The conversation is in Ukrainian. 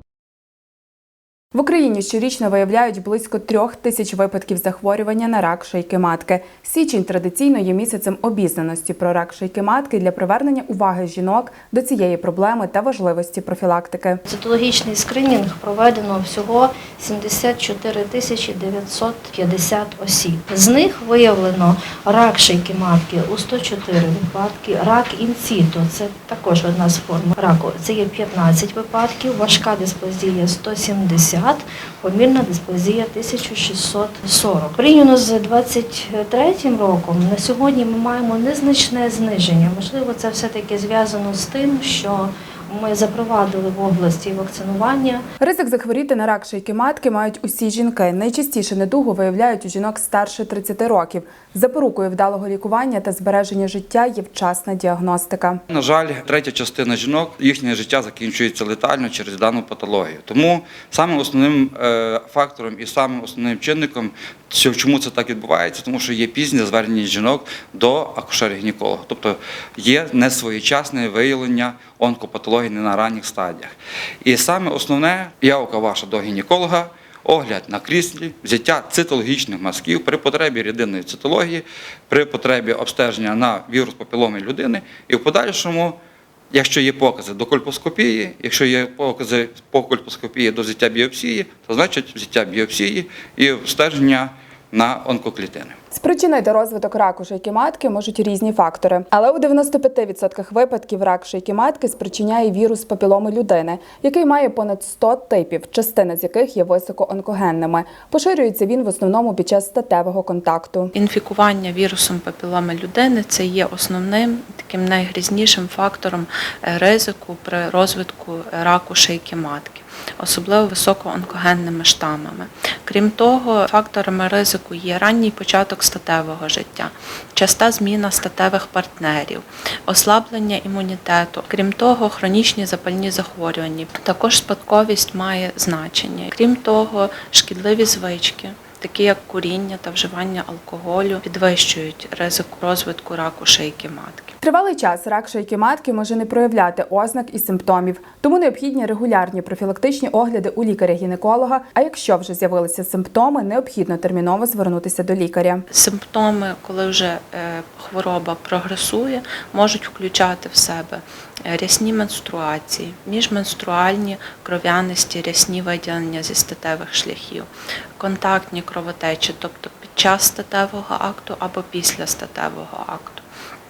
В Україні щорічно виявляють близько трьох тисяч випадків захворювання на рак шийки матки. Січень традиційно є місяцем обізнаності про рак шийки матки для привернення уваги жінок до цієї проблеми та важливості профілактики. Цитологічний скринінг проведено всього 74 тисячі 950 осіб. З них виявлено рак шийки матки у 104 випадки, рак інсіту – це також одна з форм раку. Це є 15 випадків, важка дисплазія 170, помірна дисплазія 1640. Порівняно з 23 роком на сьогодні ми маємо незначне зниження. Можливо, це все-таки зв'язано з тим, що ми запровадили в області вакцинування. Ризик захворіти на рак шийки матки мають усі жінки. Найчастіше недугу виявляють у жінок старше 30 років. Запорукою вдалого лікування та збереження життя є вчасна діагностика. На жаль, третя частина жінок їхнє життя закінчується летально через дану патологію. Тому самим основним е, фактором і самим основним чинником, чому це так відбувається, тому що є пізнє звернення жінок до акушера-гінеколога, тобто є несвоєчасне виявлення онкопатології не на ранніх стадіях. І саме основне явка ваша до гінеколога. Огляд на кріслі, взяття цитологічних мазків при потребі рідинної цитології, при потребі обстеження на вірус папіломи людини і в подальшому, якщо є покази до кольпоскопії, якщо є покази по кольпоскопії до взяття біопсії, то значить взяття біопсії і обстеження на онкоклітини. Спричинити розвиток раку шийки матки можуть різні фактори, але у 95% випадків рак шийки матки спричиняє вірус папіломи людини, який має понад 100 типів, частина з яких є високоонкогенними. Поширюється він в основному під час статевого контакту. Інфікування вірусом папіломи людини це є основним таким найгрізнішим фактором е, ризику при розвитку раку шийки матки, особливо високоонкогенними штамами. Крім того, факторами ризику є ранній початок статевого життя, часта зміна статевих партнерів, ослаблення імунітету. Крім того, хронічні запальні захворювання. Також спадковість має значення. Крім того, шкідливі звички такі як куріння та вживання алкоголю, підвищують ризик розвитку раку шийки матки. Тривалий час рак шийки матки може не проявляти ознак і симптомів, тому необхідні регулярні профілактичні огляди у лікаря-гінеколога. А якщо вже з'явилися симптоми, необхідно терміново звернутися до лікаря. Симптоми, коли вже е, хвороба прогресує, можуть включати в себе е, рясні менструації, міжменструальні кров'янисті рясні виділення зі статевих шляхів, контактні кровотечі, тобто під час статевого акту або після статевого акту.